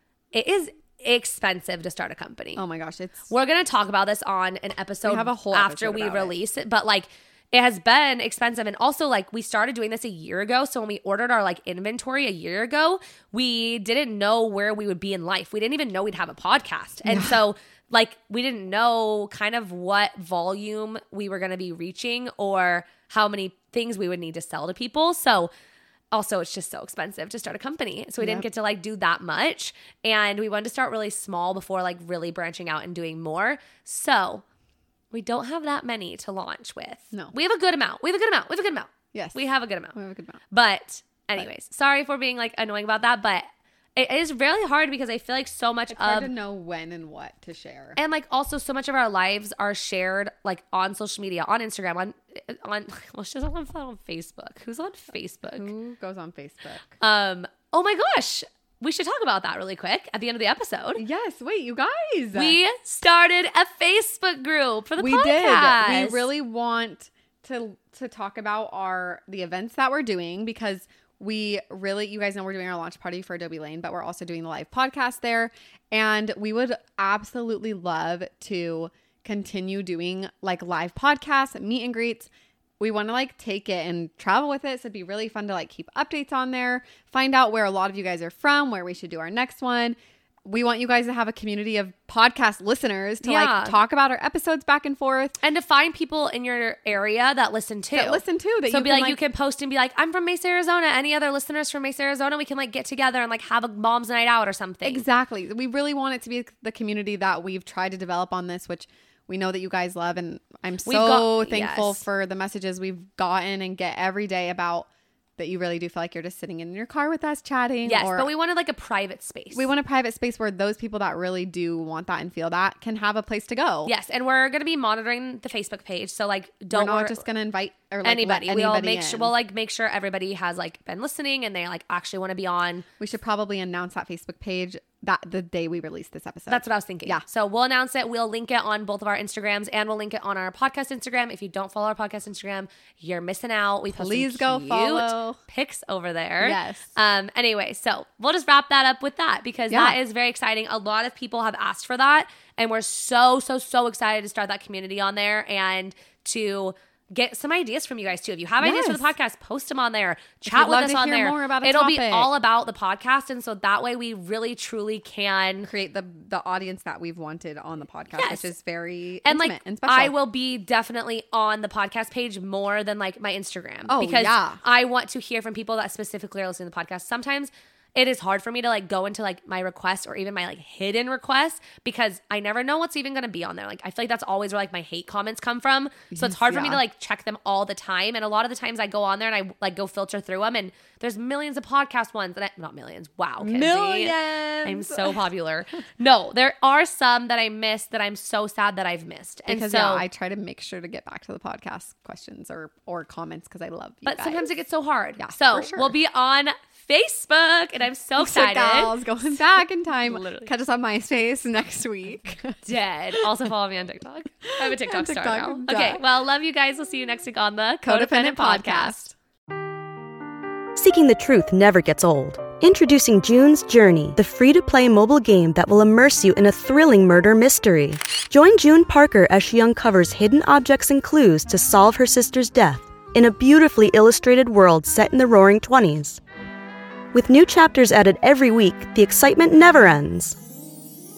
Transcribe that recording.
it is expensive to start a company oh my gosh it's we're gonna talk about this on an episode have a whole after episode we about it. release it. but like it has been expensive and also like we started doing this a year ago so when we ordered our like inventory a year ago we didn't know where we would be in life we didn't even know we'd have a podcast and so like we didn't know kind of what volume we were going to be reaching or how many things we would need to sell to people so also it's just so expensive to start a company so we didn't get to like do that much and we wanted to start really small before like really branching out and doing more so we don't have that many to launch with No. we have a good amount we have a good amount we have a good amount yes we have a good amount Oh, we have a good amount but anyways sorry for being like annoying about that but it is really hard because i feel like so much it's hard of to know when and what to share and like also so much of our lives are shared like on social media on instagram on uh, on well she's on, on facebook who's on facebook who goes on facebook um, oh my gosh, we should talk about that really quick at the end of the episode. Yes, wait, you guys. We started a Facebook group for the we podcast. did. We really want to to talk about our the events that we're doing because we really you guys know we're doing our launch party for Adobe Lane, but we're also doing the live podcast there and we would absolutely love to continue doing like live podcasts, meet and greets. We want to like take it and travel with it. So it'd be really fun to like keep updates on there, find out where a lot of you guys are from, where we should do our next one. We want you guys to have a community of podcast listeners to Yeah. like talk talk about our episodes back and forth. and to find people in your area that listen too. That listen too. That so you be can, like, you can post and be like, I'm from Mesa, Arizona. Any other listeners from Mesa, Arizona? We can like get together and like have a mom's night out or something. exactly. We really want it to be the community that we've tried to develop on this, which we know that you guys love, and I'm so We've got- thankful yes. for the messages we've gotten and get every day about that. You really do feel like you're just sitting in your car with us chatting. Yes, or but we wanted like a private space. we want a private space where those people that really do want that and feel that can have a place to go. Yes, and we're gonna be monitoring the Facebook page. So like, We're don't not wor- just gonna invite or like, let anybody. We'll anybody make sure in. we'll like make sure everybody has like been listening and they like actually want to be on. we should probably announce that Facebook page that the day we release this episode. That's what I was thinking. Yeah. So we'll announce it. We'll link it on both of our Instagrams and we'll link it on our podcast Instagram. If you don't follow our podcast Instagram, you're missing out. We post some Please go cute follow. pics over there. Yes. Um. Anyway, so we'll just wrap that up with that because Yeah. that is very exciting. A lot of people have asked for that, and we're so so so excited to start that community on there and to. Get some ideas from you guys too. If you have ideas for the Yes. podcast, post them on there. Chat with love us to on hear there. more about a It'll be topic. all about the podcast, and so that way we really truly can create the the audience that we've wanted on the podcast, Yes. which is very and intimate like and special. I will be definitely on the podcast page more than like my Instagram. Oh, because yeah. I want to hear from people that specifically are listening to the podcast. Sometimes it is hard for me to like go into like my requests or even my like hidden requests because I never know what's even gonna be on there. Like I feel like that's always where like my hate comments come from. So it's hard for me yeah. to like check them all the time. And a lot of the times I go on there and I like go filter through them and there's millions of podcast ones and I, not millions. Wow, Kenzie. I'm Millions. so popular. no, there are some that I missed that I'm so sad that I've missed. And because so yeah, I try to make sure to get back to the podcast questions or or comments because I love you but guys. sometimes it gets so hard. Yeah, So for sure. we'll be on Facebook and I'm so So excited. gals going back in time. Literally. Catch us on MySpace next week. Dead. Also follow me on TikTok. I have a TikTok, star TikTok, now. duh. Okay. Well, love you guys. We'll see you next week on the Codependent Podcast. Podcast. Seeking the truth never gets old. Introducing June's Journey, the free to play mobile game that will immerse you in a thrilling murder mystery. Join June Parker as she uncovers hidden objects and clues to solve her sister's death in a beautifully illustrated world set in the roaring 20s. With new chapters added every week, the excitement never ends.